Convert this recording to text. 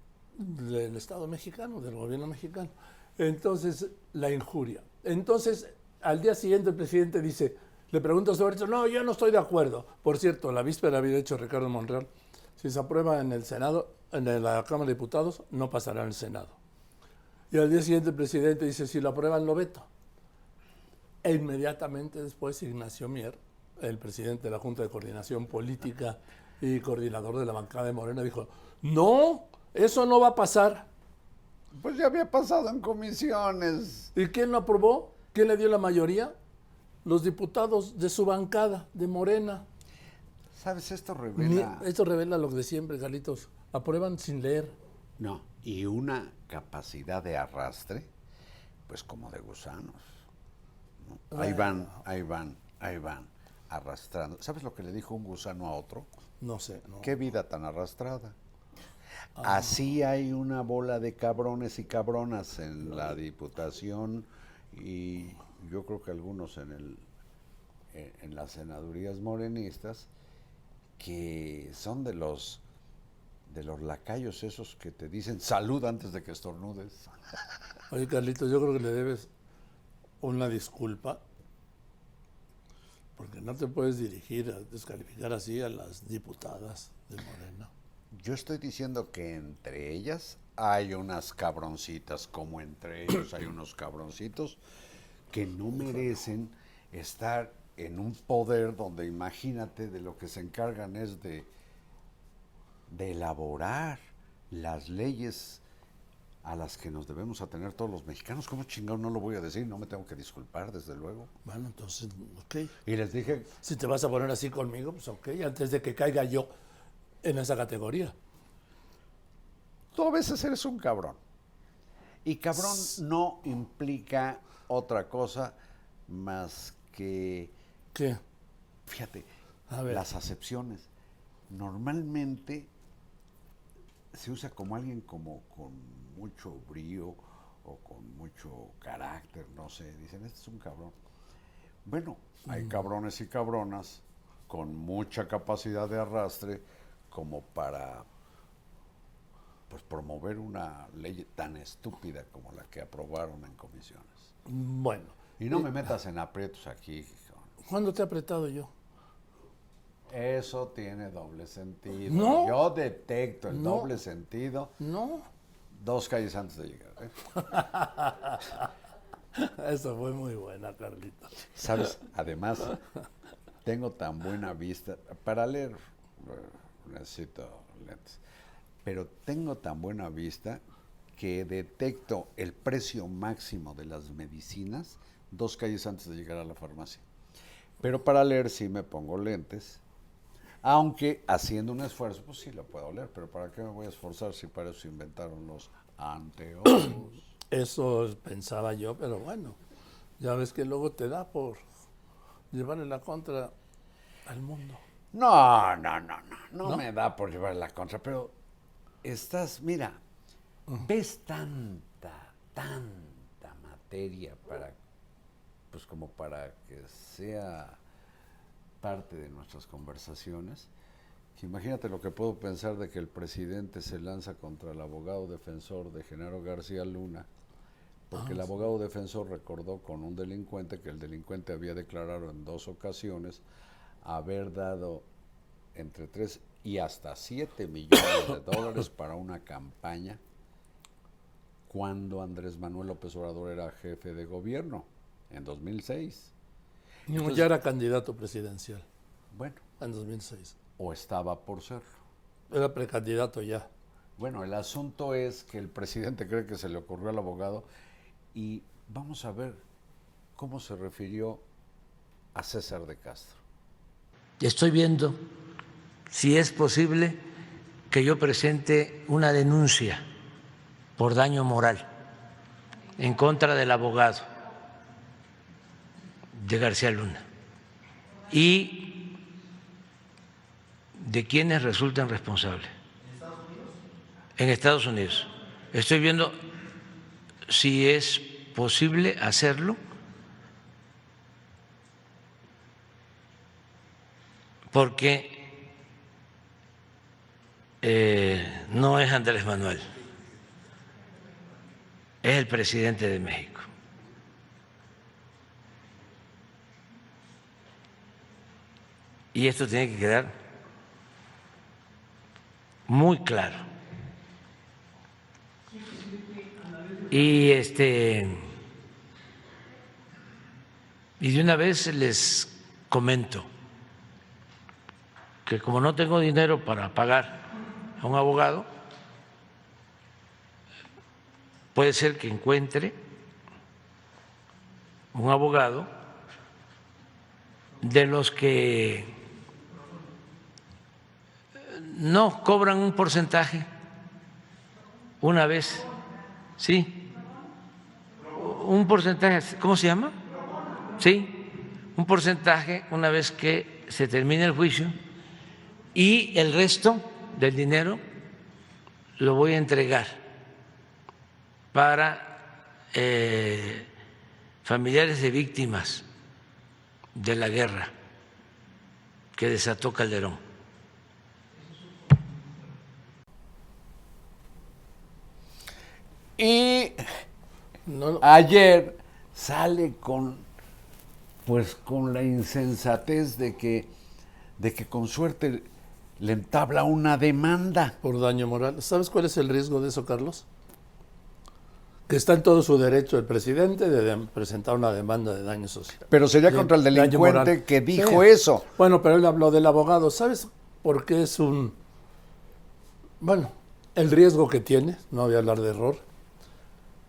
del Estado mexicano, del gobierno mexicano. Entonces, la injuria. Entonces, al día siguiente el presidente dice, le pregunta sobre esto, no, yo no estoy de acuerdo. Por cierto, la víspera había dicho Ricardo Monreal, si se aprueba en el Senado, en la Cámara de Diputados, no pasará en el Senado. Y al día siguiente el presidente dice, si lo aprueban, lo veto. E inmediatamente después Ignacio Mier, el presidente de la Junta de Coordinación Política y coordinador de la bancada de Morena, dijo, no, eso no va a pasar. Pues ya había pasado en comisiones. ¿Y quién lo aprobó? ¿Quién le dio la mayoría? Los diputados de su bancada, de Morena. ¿Sabes? Esto revela... esto revela lo de siempre, Carlitos. Aprueban sin leer. No, y una capacidad de arrastre, pues como de gusanos. ¿no? Ahí van, ahí van, ahí van, arrastrando. ¿Sabes lo que le dijo un gusano a otro? No sé. no. Qué vida tan arrastrada. Así hay una bola de cabrones y cabronas en la diputación y yo creo que algunos en el en, en las senadurías morenistas que son de los de los lacayos esos que te dicen salud antes de que estornudes. Oye, Carlitos, yo creo que le debes una disculpa. Porque no te puedes dirigir a descalificar así a las diputadas de Morena. Yo estoy diciendo que entre ellas hay unas cabroncitas, como entre ellos hay unos cabroncitos que no merecen estar en un poder donde imagínate de lo que se encargan es de, de elaborar las leyes a las que nos debemos atener todos los mexicanos. ¿Cómo chingado no lo voy a decir? No me tengo que disculpar, desde luego. Bueno, entonces, ok. Y les dije, Si te vas a poner así conmigo, pues ok, antes de que caiga yo en esa categoría. tú a veces eres un cabrón. Y cabrón no implica otra cosa más que, ¿Qué? fíjate, A ver. las acepciones. Normalmente se usa como alguien como con mucho brío o con mucho carácter, no sé. Dicen, este es un cabrón. Bueno, hay cabrones y cabronas con mucha capacidad de arrastre como para pues promover una ley tan estúpida como la que aprobaron en comisiones. Bueno, Y no me metas en aprietos aquí. ¿cuándo te he apretado yo? Eso tiene doble sentido. No. Yo detecto el No. doble sentido No. dos calles antes de llegar. ¿eh? Esa fue muy buena, Carlita. Sabes, además, tengo tan buena vista. Para leer eh, necesito lentes. Pero tengo tan buena vista que detecto el precio máximo de las medicinas dos calles antes de llegar a la farmacia. Pero para leer sí me pongo lentes. Aunque haciendo un esfuerzo, pues sí lo puedo oler, pero ¿para qué me voy a esforzar si para eso inventaron los anteojos? Eso pensaba yo, pero bueno, ya ves que luego te da por llevarle la contra al mundo. No, no, no, no, no, me da por llevar la contra, pero estás, mira, ves tanta, tanta materia para, pues como para que sea parte de nuestras conversaciones. Imagínate lo que puedo pensar de que el presidente se lanza contra el abogado defensor de Genaro García Luna, porque el abogado defensor recordó con un delincuente que el delincuente había declarado en dos ocasiones haber dado entre 3 y hasta 7 millones de dólares para una campaña cuando Andrés Manuel López Obrador era jefe de gobierno en 2006. No, ya era candidato presidencial Bueno, en 2006. o estaba por serlo. Era precandidato ya. Bueno, el asunto es que el presidente cree que se le ocurrió al abogado y vamos a ver cómo se refirió a César de Castro. Estoy viendo si es posible que yo presente una denuncia por daño moral en contra del abogado de García Luna y de quienes resultan responsables. En Estados Unidos. Estoy viendo si es posible hacerlo porque eh, no es Andrés Manuel, es el presidente de México. Y esto tiene que quedar muy claro. Y este y de una vez les comento que como no tengo dinero para pagar a un abogado, puede ser que encuentre un abogado de los que no cobran un porcentaje una vez, sí, un porcentaje, ¿cómo se llama? Sí, un porcentaje una vez que se termine el juicio y el resto del dinero lo voy a entregar para eh, familiares de víctimas de la guerra que desató Calderón. Y No, no, ayer sale con pues con la insensatez de que de que con suerte le entabla una demanda. por daño moral. ¿Sabes cuál es el riesgo de eso, Carlos? Que está en todo su derecho el presidente de presentar una demanda de daño social. Pero sería De- contra el delincuente que dijo Sí. eso. Bueno, pero él habló del abogado. ¿Sabes por qué es un... Bueno, el riesgo que tiene, no voy a hablar de error.